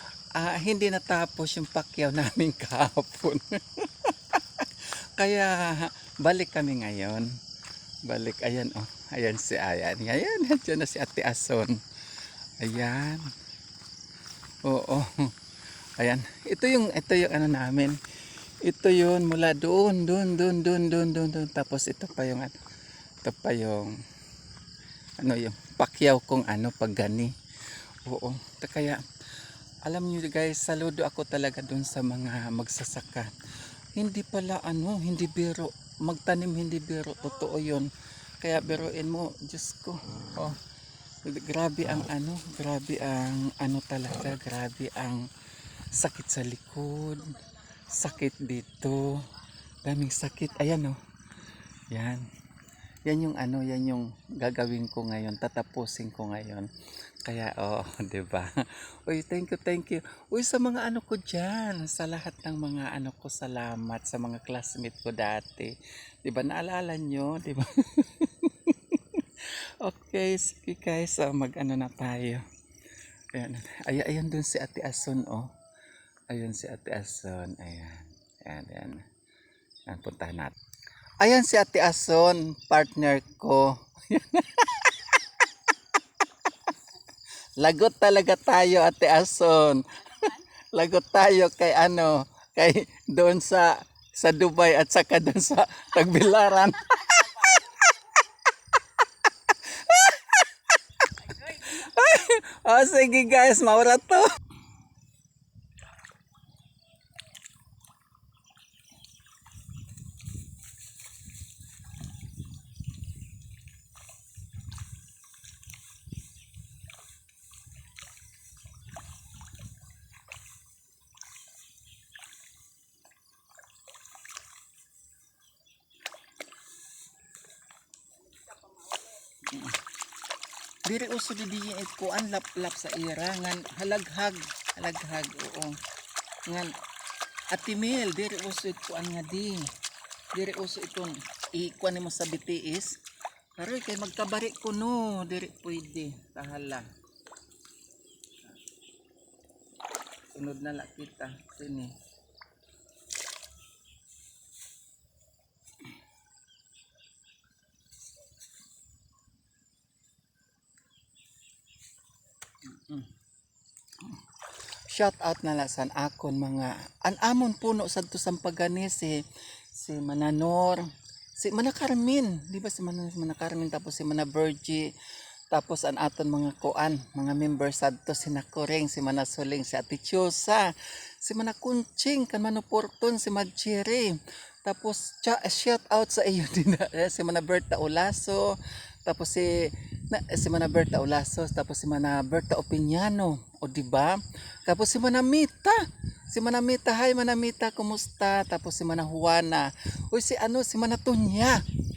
ah, hindi natapos yung pakyaw namin kahapon. Kaya, balik kami ngayon. Balik, ayan oh. Ayan si Ayan. Ayan, nandiyan na si Ate Ason. Ayan. Oo. Ayan. Ito yung, ito yung ano namin. Ito yun mula doon, doon, doon, doon, doon, doon, doon. Tapos ito pa yung, ano, ito pa yung, ano yung pakyaw kong ano pag gani. Oo. Kaya alam niyo guys, saludo ako talaga dun sa mga magsasaka. Hindi pala ano, hindi biro. Magtanim hindi biro. Totoo 'yon. Kaya biruin mo, Diyos ko. Oh. Grabe ang ano, grabe ang ano talaga, grabe ang sakit sa likod, sakit dito, daming sakit. Ayan oh. Yan. Yan yung ano, yan yung gagawin ko ngayon, tatapusin ko ngayon. Kaya, oh, 'di ba? Uy, thank you, thank you. Uy, sa mga ano ko diyan, sa lahat ng mga ano ko, salamat sa mga classmate ko dati. 'Di ba? Naalala nyo, 'di ba? okay, sige guys, ah, mag-ano na tayo. Ayan, ayan, ayan dun si Ate Ason, oh. Ayun si Ate Ason, ayan. Ayan, ayan. Ayan, puntahan natin. Ayan si Ate Ason, partner ko. Lagot talaga tayo, Ate Ason. Lagot tayo kay ano, kay doon sa sa Dubai at saka doon sa Tagbilaran. oh, sige guys, maura to. Diri uso di it ko an laplap sa ira ngan halaghag halaghag oo. Ngan atimil diri uso it ko an nga di diri uso itong ikuan nimo sa BTS karoy kay magkabari ko no diri pwede tahala. Sunod na la kita sini shout out na lasan akon mga anamon puno sadto sampagani si si Mananor si Manakarmin. Di ba si Mananor si Manakarmin tapos si Manabergi tapos an aton mga kuan mga members sadto si Nakoreng si Manasuling si Ate Chiosa si Manakunching kan Manuporton si Madchiri tapos cha, shout out sa iyo din eh, si Manaberta Olaso tapos si na, si Manaberta Olaso tapos si Manaberta Opiniano o di ba? Tapos si Manamita si Manamita hi Manamita kumusta? Tapos si Manahuana uy si ano si Manatunya